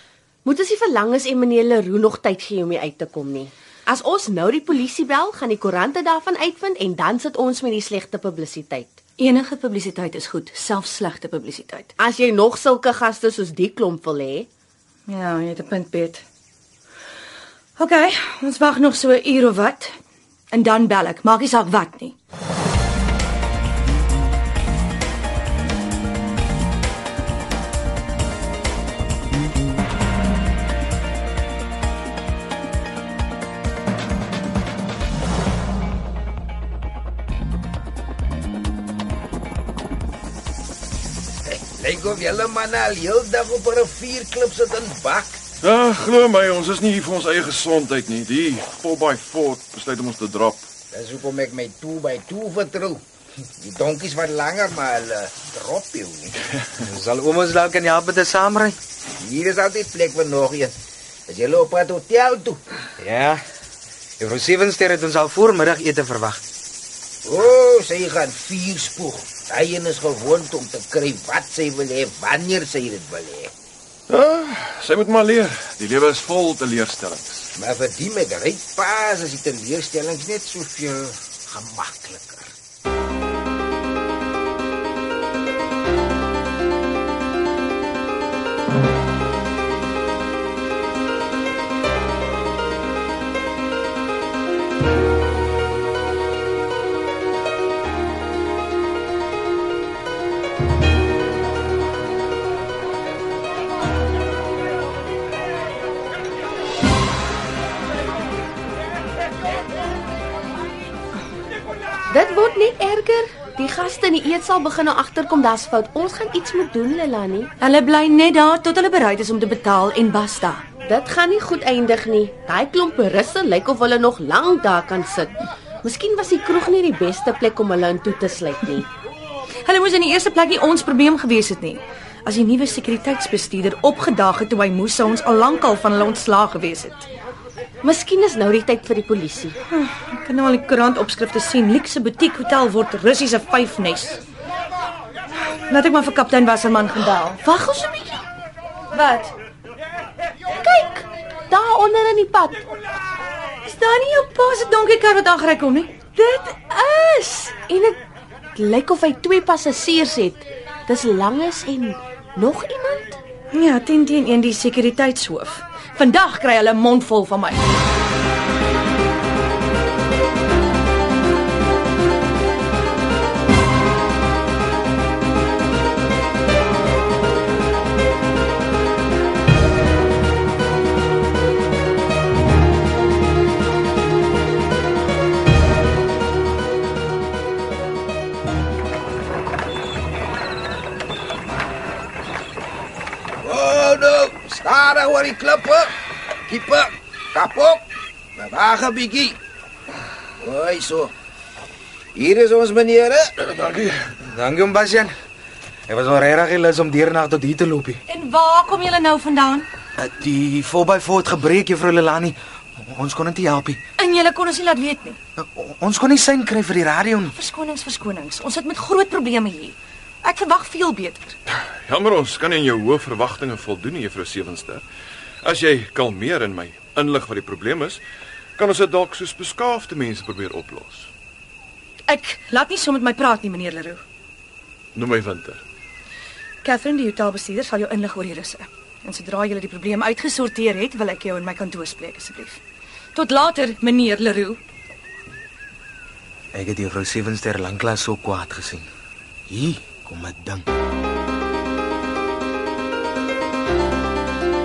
Moet ons nie verlangens en meneer Leroux nog tyd gee om hier uit te kom nie. As ons nou die polisie bel, gaan die koerante daarvan uitvind en dan sit ons met die slegte publisiteit. Enige publisiteit is goed, selfs slegte publisiteit. As jy nog sulke gaste soos die klomp wil hê, Ja, jy het 'n punt, Piet. OK, ons wag nog so 'n uur of wat en dan bel ek. Maak nie saak wat nie. Lyk of julle manne al heel dag op 'n vierklip sit en bak. Ja, glo my, ons is nie hier vir ons eie gesondheid nie. Die 4x4 besluit om ons te drop. Dis hoekom ek my 2x2 vertrou. Die donkies wat langer maar hulle drop jou nie. Sal oom ons dalk kan help met 'n saamry? Hier is altyd plek vir nog een. As jy loop pad hotel toe. Ja. Juffrou Sevenster het ons al voormiddagete verwag. O, oh, sy gaan vier spoeg. Hy een is gewoond om te kry wat sy wil hê wanneer sy dit wil hê. Ja, sy moet maar leer. Die lewe is vol teleurstellings. Maar vir die met ryk paas is die teleurstellings net soveel gemakliker. dit word net erger. Die gaste in die eetsaal begin nou agterkom daar's fout. Ons gaan iets moet doen, Lelani. Hulle bly net daar tot hulle bereid is om te betaal en basta. Dit gaan nie goed eindig nie. Daai klomp russe lyk of hulle nog lank daar kan sit. Miskien was die kroeg nie die beste plek om hulle in toe te sluit nie. Hulle moes in die eerste plek nie ons probleem gewees het nie. As die nuwe sekuriteitsbestuurder opgedaag het toe hy moes, sou ons al lankal van hulle ontslaag gewees het. Miskien is nou die tyd vir die polisie. Ek kan nou al die koerantopskrifte sien. Luxe butiek hotel word Russiese vyfnes. Laat ek maar vir kaptein Wasserman gaan bel. Wag ons 'n bietjie. Wat? Kyk, daar onder in die pad. Is daar nie jou pa se donkiekar wat aangery kom nie? Dit is en dit lyk of hy twee passasiers het. Dis langes en nog iemand. Ja, 10 teen 1 die sekuriteitshoof. Vandag kry hulle 'n mond vol van my. Oh, nou, stadig oor die klippe. Kiepe, kapok. Maar wag 'n bietjie. Hoi so. Hier is ons menere. Dankie. Dankie oom Bastian. Ek was al regtig lus om deernag tot hier te loop. hier. En waar kom julle nou vandaan? Eh, Die 4x4 het gebreek juffrou Lelani. Ons kon dit nie help nie. En julle kon ons nie laat weet nie. O- Ons kon nie sein kry vir die radio nie. Verskonings, verskonings. Ons sit met groot probleme hier. Ek verwag veel beter. Jammer ons kan nie aan jou hoë verwagtinge voldoen nie, Juffrou Sewenster. As jy kalmeer en my inlig wat die probleem is, kan ons dit dalk soos beskaafde mense probeer oplos. Ek laat nie so met my praat nie, meneer Leroux. Noem my winter. Catherine, die hotelbestuurder sal jou inlig oor die russe. En sodra jy die probleem uitgesorteer het, wil ek jou in my kantoor spreek asseblief. Tot later, meneer Leroux. Ek het juffrou Sevenster lanklaas so kwaad gesien. Hier kom 'n ding.